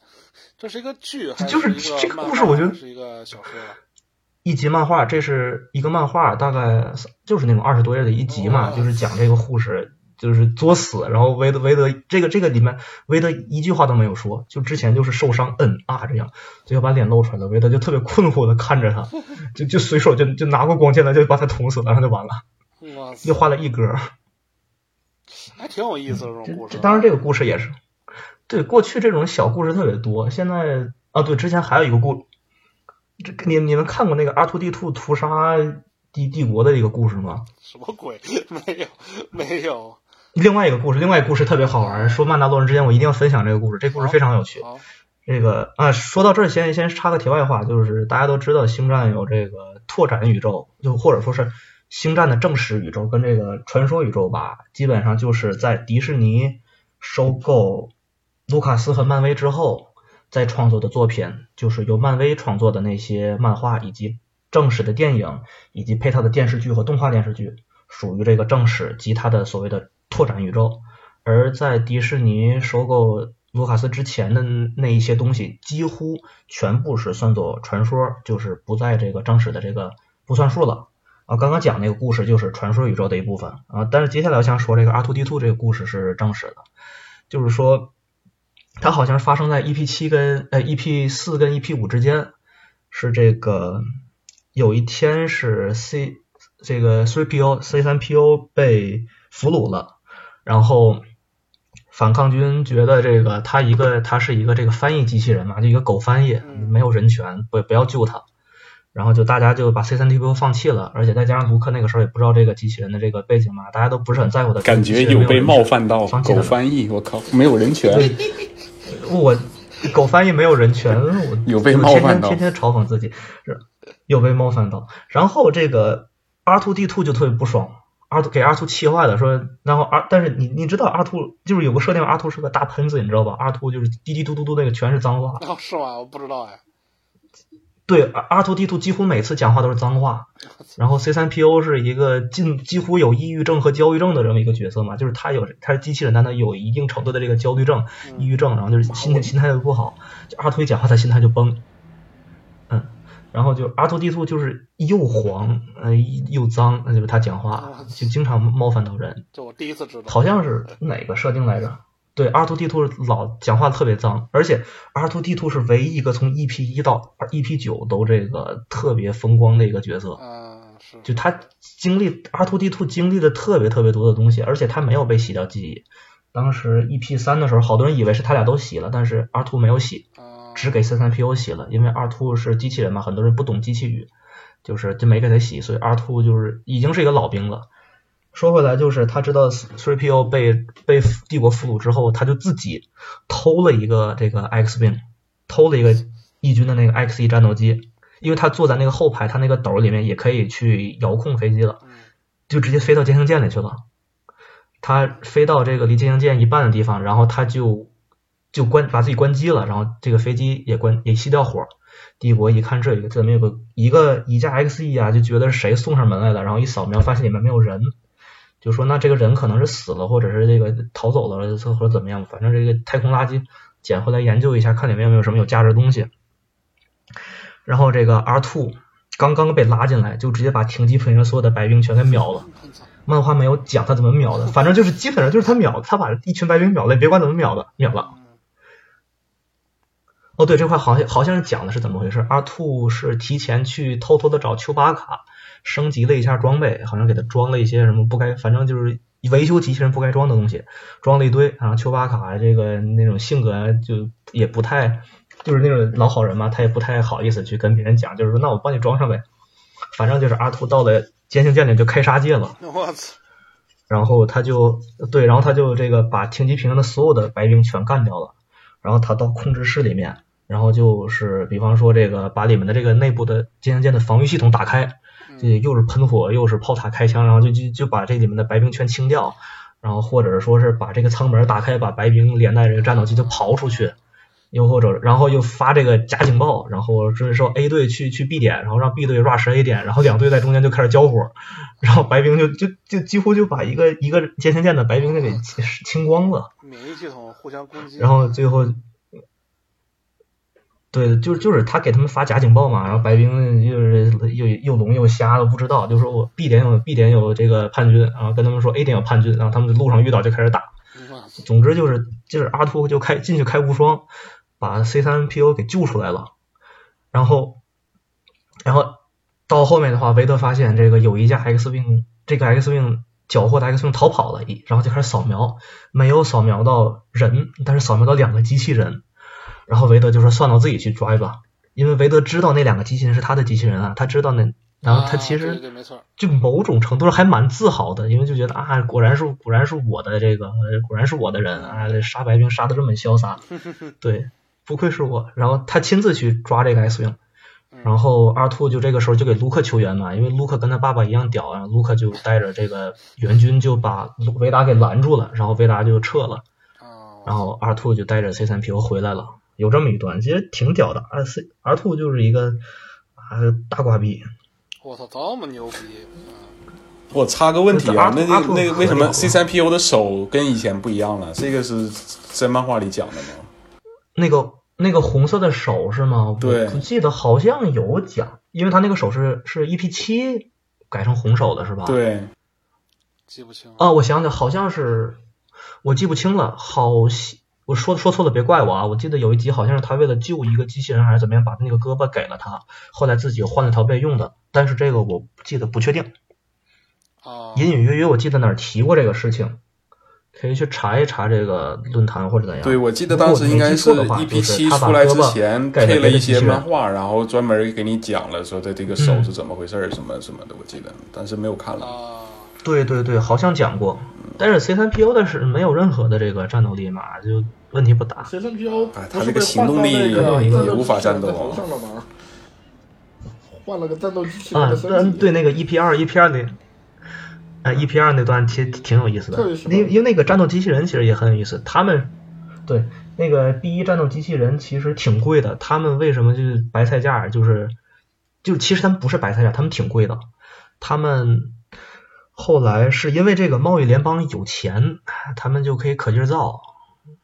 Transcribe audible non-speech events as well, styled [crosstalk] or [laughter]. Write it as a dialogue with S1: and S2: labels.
S1: 这是一个剧，还
S2: 就是是
S1: 一个
S2: 这个
S1: 漫
S2: 故事
S1: 画
S2: 我觉得
S1: 还是一个小说啊了，
S2: 一集漫画，这是一个漫画，大概就是那种二十多页的一集嘛，就是讲这个护士就是作死，然后韦德韦德这个这个里面韦德一句话都没有说，就之前就是受伤嗯啊这样，最后把脸露出来了，韦德就特别困惑的看着他，就就随手就就拿过光剑来就把他捅死了，然后就完了，
S1: 我操
S2: 又，画了一格。
S1: 还挺有意思的这种故事。啊
S2: 嗯这当然，这个故事也是，对过去这种小故事特别多。现在啊，对，之前还有一个故，这个你你们看过那个阿图地兔屠杀帝帝国的一个故事吗？
S1: 什么鬼？没有，没有。
S2: 另外一个故事，另外一个故事特别好玩，说曼达洛人之间我一定要分享这个故事，这故事非常有趣。
S1: 好，
S2: 这个啊，说到这儿先先插个题外话，就是大家都知道《星战》有这个拓展宇宙，就或者说是《星战》的正史宇宙跟这个传说宇宙吧，基本上就是在迪士尼收购卢卡斯和漫威之后再创作的作品，就是由漫威创作的那些漫画以及正史的电影以及配套的电视剧和动画电视剧，属于这个正史及它的所谓的拓展宇宙。而在迪士尼收购卢卡斯之前的那一些东西，几乎全部是算作传说，就是不在这个正史的这个不算数了。啊，刚刚讲那个故事就是传说宇宙的一部分啊，但是接下来我想说这个阿图 D 兔这个故事是正史的，就是说它好像是发生在 EP 七跟呃 EP 四跟 EP 五之间，是这个有一天是 C 这个 3PO C 三 PO 被俘虏了。然后反抗军觉得这个他一个他是一个这个翻译机器人嘛，就一个狗翻译
S1: 嗯，
S2: 没有人权，不不要救他。然后就大家就把 C 三 TPO 放弃了，而且再加上卢克那个时候也不知道这个机器人的这个背景嘛，大家都不是很在乎的。
S3: 感觉有被冒犯到，
S2: 放弃
S3: 狗
S2: 了
S3: 翻译，我靠，没有人权，
S2: 我狗翻译没有人权，我
S3: [laughs] 有被
S2: 就
S3: 冒犯到
S2: 天天天天嘲讽自己，是有被冒犯到。然后这个 R two D two 就特别不爽，r 兔给 R 兔气坏了，说，然后 R 但是你你知道 R 兔就是有个设定，R 兔是个大喷子，你知道吧？R 兔就是滴滴嘟嘟嘟那个全是脏话，
S1: 哦，是吗？我不知道哎。
S2: 对，R 2 D 2几乎每次讲话都是脏话，然后 C 3 PO 是一个近几乎有抑郁症和焦虑症的这么一个角色嘛，就是他有他是机器人，但他有一定程度的这个焦虑症、抑郁症，然后就是心情心态就不好，就 R 2一讲话他心态就崩，嗯，然后就 R 2 D 2就是又黄呃又脏，那就是他讲话就经常冒犯到人，
S1: 这我第一次知道。
S2: 好像是哪个设定来着？对，R 2 D 2老讲话特别脏，而且 R 2 D 2是 E 唯一一个从 EP 一到 EP 九都这个特别风光的一个角色。
S1: 嗯，是
S2: 就他经历 R two D two 经历了特别特别多的东西，而且他没有被洗掉记忆。当时 EP 三的时候，好多人以为是他俩都洗了，但是 R two 没有洗，
S1: 啊，
S2: 只给三三 PO 洗了，因为 R two 是机器人嘛，很多人不懂机器语，就是就没给他洗，所以 R two 就是已经是一个老兵了。说回来，就是他知道 three PO 被被帝国俘虏之后，他就自己偷了一个这个 X wing，偷了一个义军的那个 X 一战斗机，因为他坐在那个后排，他那个斗里面也可以去遥控飞机了。
S1: 嗯
S2: 就直接飞到歼星舰里去了。他飞到这个离歼星舰一半的地方，然后他就就关把自己关机了，然后这个飞机也关也熄掉火。帝国一看这有个怎么有个一个一架 X E 啊，就觉得是谁送上门来的，然后一扫描发现里面没有人，就说那这个人可能是死了，或者是这个逃走了，或者怎么样，反正这个太空垃圾捡回来研究一下，看里面有没有什么有价值的东西。然后这个 R two 刚刚被拉进来，就直接把停机坪上所有的白兵全给秒了。
S1: 我操
S2: 漫画没有讲他怎么秒的，反正就是基本上就是他秒，他把一群白兵秒了，别管怎么秒的，秒了。
S1: 嗯
S2: 哦，对，这块好像好像是讲的是怎么回事。阿兔是提前去偷偷的找丘巴卡，升级了一下装备，好像给他装了一些什么不该，反正就是维修机器人不该装的东西，装了一堆。然后丘巴卡这个那种性格就也不太，就是那种老好人嘛，他也不太好意思去跟别人讲，就是说那我帮你装上呗。反正就是阿兔到了歼星舰里就开杀戒了。
S1: 我操，
S2: 然后他就对，然后他就这个把停机坪上的所有的白兵全干掉了，然后他到控制室里面，然后就是比方说这个把里面的这个内部的歼星舰的防御系统打开，这又是喷火又是炮塔开枪，然后就就就把这里面的白兵全清掉，然后或者是说是把这个舱门打开，把白兵连带这个战斗机就刨出去，又或者然后又发这个假警报，然后就是说 A 队去去 B 点，然后让 B 队 rush A 点，然后两队在中间就开始交火，然后白兵就就就几乎就把一个一个歼星舰的白兵就给清清光了，
S1: 免疫系统互相攻击，
S2: 然后最后。对，就就是他给他们发假警报嘛，然后白冰就是又又聋又瞎的，不知道，就说我 B 点有 B 点有这个叛军，然后跟他们说 A 点有叛军，然后他们路上遇到就开始打，
S1: 我操
S2: 总之就是就是阿秃就开进去开无双，把 C 三 PO 给救出来了，然后然后到后面的话，维德发现这个有一架 X 病，这个 X 病缴获的 X 病逃跑了，一然后就开始扫描，没有扫描到人，但是扫描到两个机器人，然后维德就说算了，我自己去抓吧，因为维德知道那两个机器人是他的机器人啊，他知道那。然后他其实、
S1: 啊对对没错，
S2: 就某种程度上还蛮自豪的，因为就觉得啊，果然是果然是我的这个，果然是我的人啊，这杀白兵杀的这么潇洒，对，不愧是我。然后他亲自去抓这个 X wing，然后阿兔就这个时候就给卢克求援嘛，因为卢克跟他爸爸一样屌啊，卢克就带着这个援军就把卢维达给拦住了，然后维达就撤了，
S1: 啊，
S2: 然后 R two 就带着 C 三 PO 回来了，有这么一段，其实挺屌的。R C R two 就是一个啊大瓜逼，
S1: 我操，这么牛逼，
S3: 我插个问题啊，那
S2: 那
S3: 那
S2: 阿
S3: 那个为什
S2: 阿
S3: 么
S2: 布
S3: C 三 PO 的手跟以前不一样了？这个是在漫画里讲的吗？
S2: 那个那个红色的手是吗？
S3: 对
S2: 我不记得好像有讲，因为他那个手是是 EP 七改成红手的是吧？。
S3: 对，
S1: 记不清了，
S2: 啊，我想想，好像是我记不清了，好像我说说错了，别怪我啊！我记得有一集好像是他为了救一个机器人还是怎么样，把那个胳膊给了他，后来自己换了条备用的，但是这个我记得不确定，
S1: 啊，
S2: 隐隐约约我记得哪儿提过这个事情。可以去查一查这个论坛或者怎样。
S3: 对，我记得
S2: 如果
S3: 当时
S2: 没
S3: 应该
S2: 记
S3: 是
S2: 错的话
S3: EP
S2: 就是
S3: 七
S2: 他把
S3: 出来
S2: 胳
S3: 之
S2: 膊
S3: 前
S2: 改
S3: 配
S2: 成
S3: 了一
S2: 机器
S3: 些
S2: 人
S3: 漫画，然后专门给你讲了说的这个手
S2: 嗯
S3: 是怎么回事儿，什么什么的，我记得，但是没有看了。
S1: 啊，
S2: 对对对，好像讲过，但是 C 三 PO 的是没有任何的这个战斗力嘛，就问题不大。
S4: C 三 PO
S3: 哎
S4: 不
S3: 他这
S4: 是
S3: 个
S4: 被
S3: 行
S4: 换到
S3: 动力
S4: 那个
S2: 也
S4: 战斗
S3: 无法
S4: 机器
S3: 战
S4: 人
S3: 斗
S4: 的
S3: 啊
S4: 头上了吗？换了个战斗机器人
S2: 啊
S4: 的，
S2: 对
S4: 身体，
S2: 对，那个 EP 二 EP 二那，呃 EP 二那段其实挺有意思的
S4: 特别，是
S2: 因为因为那个战斗机器人其实也很有意思，他们对那个 B 一战斗机器人其实挺贵的，他们为什么就是白菜价儿？就是就其实他们不是白菜价儿，他们挺贵的，他们。后来是因为这个贸易联邦有钱，他们就可以可劲儿造，